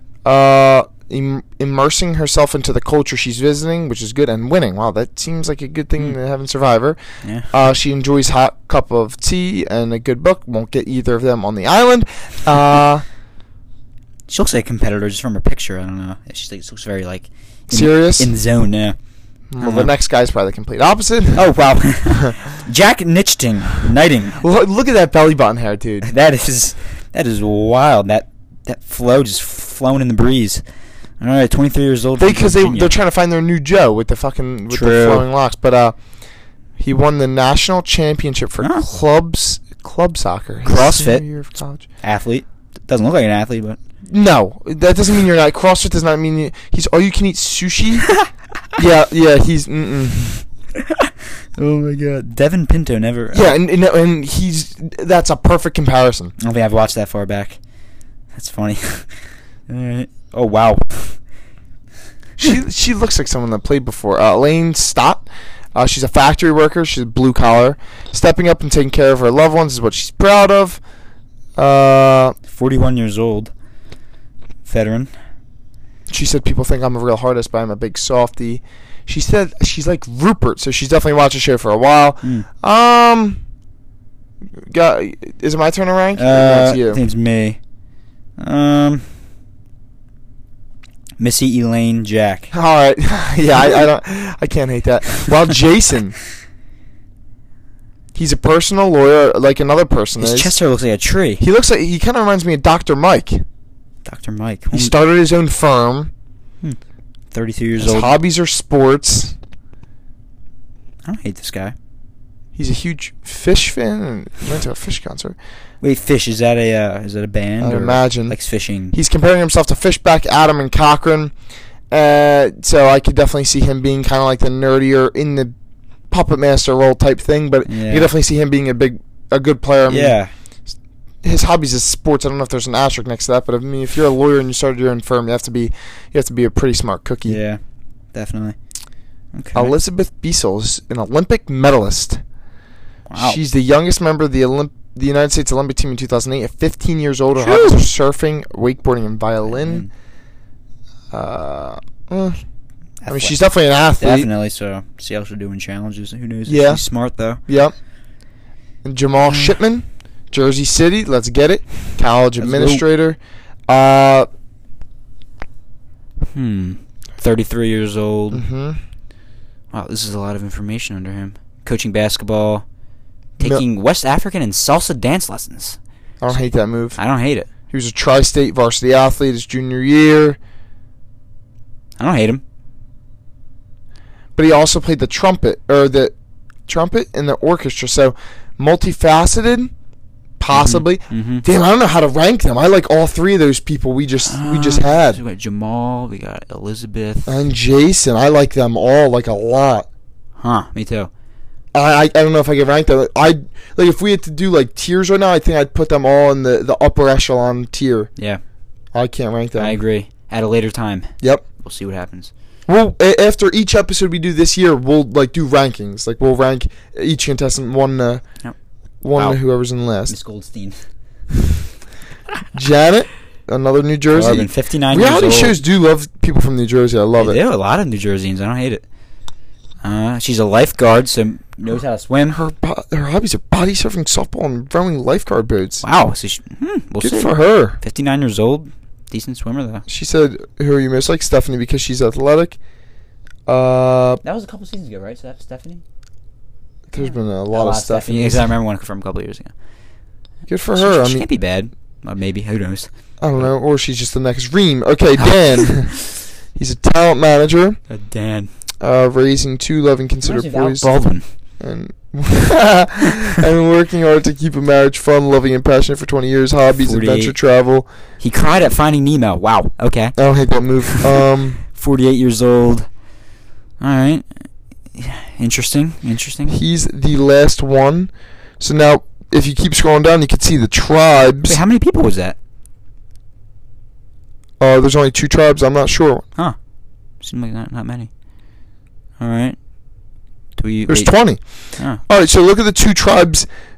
uh, Im- immersing herself into the culture she's visiting, which is good, and winning. Wow, that seems like a good thing Mm. to have in Survivor. Yeah. Uh, she enjoys hot cup of tea and a good book. Won't get either of them on the island. Uh, She looks like a competitor just from her picture. I don't know. She like, looks very like in, Serious? in zone. Yeah. Uh-huh. well, the next guy's probably the complete opposite. Oh wow, Jack Nichting, knighting. Lo- Look at that belly button hair, dude. That is that is wild. That that flow just flown in the breeze. All right, 23 years old. from Because they, Virginia. they're trying to find their new Joe with the fucking with True. the flowing locks, but uh, he won the national championship for Huh. clubs club soccer his CrossFit. senior year of college. athlete. Doesn't look like an athlete, but No, that doesn't mean you're not. CrossFit does not mean you, he's all you can eat sushi. yeah, yeah, he's. Mm-mm. Oh my god. Devin Pinto never. uh, Yeah, and, and and he's that's a perfect comparison. I don't think I've watched that far back. That's funny. Alright. Oh wow. She she looks like someone that played before. Uh, Elaine Stott. Uh, she's a factory worker. She's blue collar. Stepping up and taking care of her loved ones is what she's proud of. Uh, Forty-one years old. Veteran. she said people think I'm a real hardest, but I'm a big softie. She said she's like Rupert, so she's definitely watched the show for a while. Mm. Um, got, is it my turn to rank? Or Uh, that's you. name's May. Um. Missy Elaine Jack. All right. yeah, I, I don't. I can't hate that. Well, Jason, he's a personal lawyer, like another person His is. chest hair looks like a tree. he looks like he kind of reminds me of Dr. Mike. Dr. Mike. He home- started his own firm. hmm, 32 years His old. hobbies are sports. I don't hate this guy. He's a huge fish fan and went to a fish concert. Wait, Fish, is that a uh, is that a band? I'd or imagine. Likes fishing. He's comparing himself to Fishback, Adam, and Cochran. Uh, so I could definitely see him being kind of like the nerdier in the puppet master role type thing, but you Yeah. could definitely see him being a big, a good player. I mean, yeah. his hobbies is sports. I don't know if there's an asterisk next to that, but I mean, if you're a lawyer and you started your own firm, you have to be, you have to be a pretty smart cookie. Yeah. Definitely. Okay. Elizabeth Biesel is an Olympic medalist. Wow. She's the youngest member of the Olymp- the United States Olympic team in 2008 at 15 years old. Her hobbies are surfing, wakeboarding, and violin. Uh, eh. I mean, Athlete. she's definitely an athlete. Definitely. So, see how she'll do in challenges. Who knows? Yeah. She's smart though. Yep. And Jamal Mm. Shipman, Jersey City. Let's get it. College Let's go. administrator. Uh, Hmm. Thirty-three years old. hmm Wow, this is a lot of information under him. Coaching basketball, Mil- taking West African and salsa dance lessons. I don't hate that move. I don't hate it. He was a tri-state varsity athlete his junior year, I don't hate him. but he also played the trumpet or the trumpet and the orchestra. So multifaceted, possibly. mhm. Damn, I don't know how to rank them. I like all three of those people we just we just Um, had. We got Jamal. We got Elizabeth. And Jason, I like them all like a lot. huh? Me too. I, I, I don't know if I could rank them. I like if we had to do like tiers right now. I think I'd put them all in the, the upper echelon tier. Yeah, I can't rank them. I agree. At a later time, Yep. we'll see what happens. Well, a- after each episode we do this year, we'll like do rankings. Like we'll rank each contestant one, uh, Yep. one Wow. whoever's in Miss last. Goldstein. Janet, another New Jersey. Corbin, 59 years Reality old. shows do love people from New Jersey. I love They it. do a lot of New Jerseyans. I don't hate it. Uh, she's a lifeguard, so knows how to swim. Her bo- her hobbies are body surfing, softball, and rowing lifeguard boats. Wow. So she, hmm, we'll Good see. for her. 59 years old, decent swimmer though. She said, "Who are you most like, Stephanie?" Because she's athletic. Uh, That was a couple seasons ago, right? Steph- Stephanie. there's been a lot, of stuff. in Yeah, this. 'cause I remember one from a couple years ago. Good for She- her. She, I mean, can't be bad. Well, maybe who knows? I don't know, or she's just the next ream. Okay, Dan. He's a talent manager, Uh, Dan. uh, raising two loving, considerate boys, Baldwin. and and working hard to keep a marriage fun, loving, and passionate for 20 years. Hobbies, 48. adventure, travel. Oh, He cried at Finding Nemo. Wow. Okay. I don't hate that move. Um, 48 years old. All right. Interesting. Interesting. he's the last one. So now, if you keep scrolling down, you can see the tribes. Wait, how many people was that? Uh, there's only two tribes. I'm not sure. Huh. Seemed like not, not many. All right. Do we? There's wait. 20. Oh. All right, so look at the two tribes.